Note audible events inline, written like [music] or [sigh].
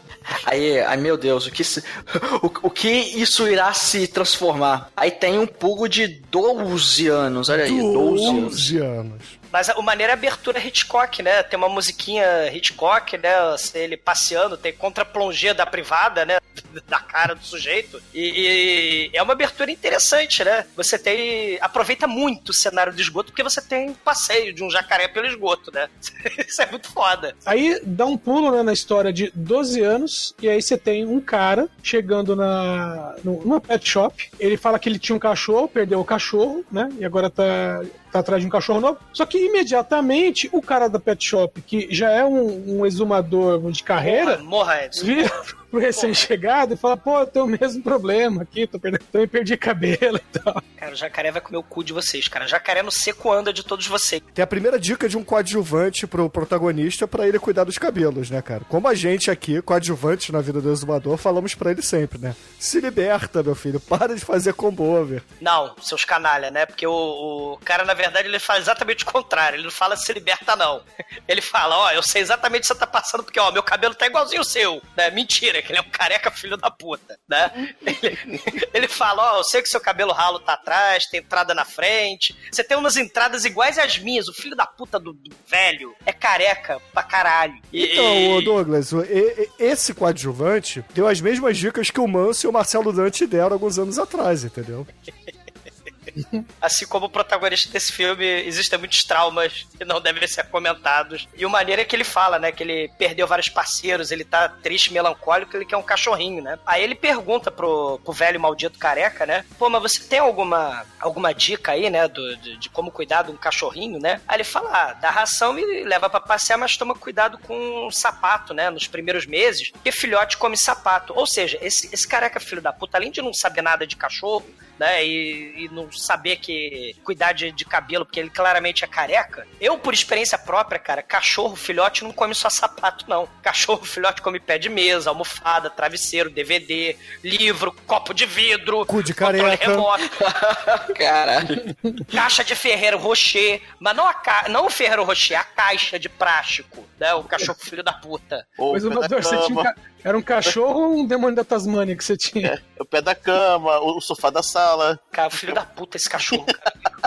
Aí, ai meu Deus, o que, se- [laughs] o, o que isso irá se transformar? Aí tem um pulo de 12 anos, olha aí, 12 anos. 12 anos. Mas o maneiro é a abertura Hitchcock, né? Tem uma musiquinha Hitchcock, né? Ele passeando, tem contra-plongê da privada, né? [laughs] Da cara do sujeito. E, e é uma abertura interessante, né? Você tem. Aproveita muito o cenário do esgoto, porque você tem passeio de um jacaré pelo esgoto, né? [laughs] Isso é muito foda. Aí dá um pulo né, na história de 12 anos, e aí você tem um cara chegando na numa pet shop. Ele fala que ele tinha um cachorro, perdeu o cachorro, né? E agora tá, tá atrás de um cachorro novo. Só que imediatamente o cara da pet shop, que já é um, um exumador de carreira, Morra, morra Edson. vira, pro recém-chegado e fala, pô, eu tenho o mesmo problema aqui, tô perdendo, também perdi cabelo e tal. Cara, o jacaré vai comer o cu de vocês, cara. Jacaré no seco anda de todos vocês. Tem a primeira dica de um coadjuvante pro protagonista pra ele cuidar dos cabelos, né, cara? Como a gente aqui, coadjuvantes na vida do exumador, falamos pra ele sempre, né? Se liberta, meu filho, para de fazer combo over. Não, seus canalha, né? Porque o, o cara, na verdade, ele fala exatamente o contrário. Ele não fala se liberta, não. [laughs] Ele fala, ó, eu sei exatamente o que você tá passando, porque, ó, meu cabelo tá igualzinho o seu. Né? Mentira, ele é um careca filho da puta, né? Ele, ele fala, ó, eu sei que seu cabelo ralo tá atrás, tem entrada na frente. Você tem umas entradas iguais às minhas. O filho da puta do, do velho é careca pra caralho. E- Então, ô Douglas, esse coadjuvante deu as mesmas dicas que o Manso e o Marcelo Dante deram alguns anos atrás, entendeu? [laughs] Assim como o protagonista desse filme, existem muitos traumas que não devem ser comentados. E o maneiro é que ele fala, né? Que ele perdeu vários parceiros, ele tá triste, melancólico, ele quer um cachorrinho, né? Aí ele pergunta pro, pro velho maldito careca, né? Pô, mas você tem alguma, alguma dica aí, né? do- de, de como cuidar de um cachorrinho, né? Aí ele fala, ah, dá ração e leva pra passear, mas toma cuidado com o sapato, né? Nos primeiros meses, porque filhote come sapato. Ou seja, esse, esse careca filho da puta, além de não saber nada de cachorro, né? E, e não saber que cuidar de, de cabelo, porque ele claramente é careca. Eu, por experiência própria, cara, cachorro filhote não come só sapato, não. Cachorro filhote come pé de mesa, almofada, travesseiro, DVD, livro, copo de vidro, Cu de controle careca. remoto, [laughs] Caralho. caixa de Ferreiro Rocher, mas não, a ca... não o Ferreiro Rocher, a caixa de plástico, né? O cachorro filho da puta. Mas o Mador, você tinha Era um cachorro ou um demônio da Tasmânia que você tinha? o pé da cama, o sofá da sala. Cara, filho da puta esse cachorro, cara.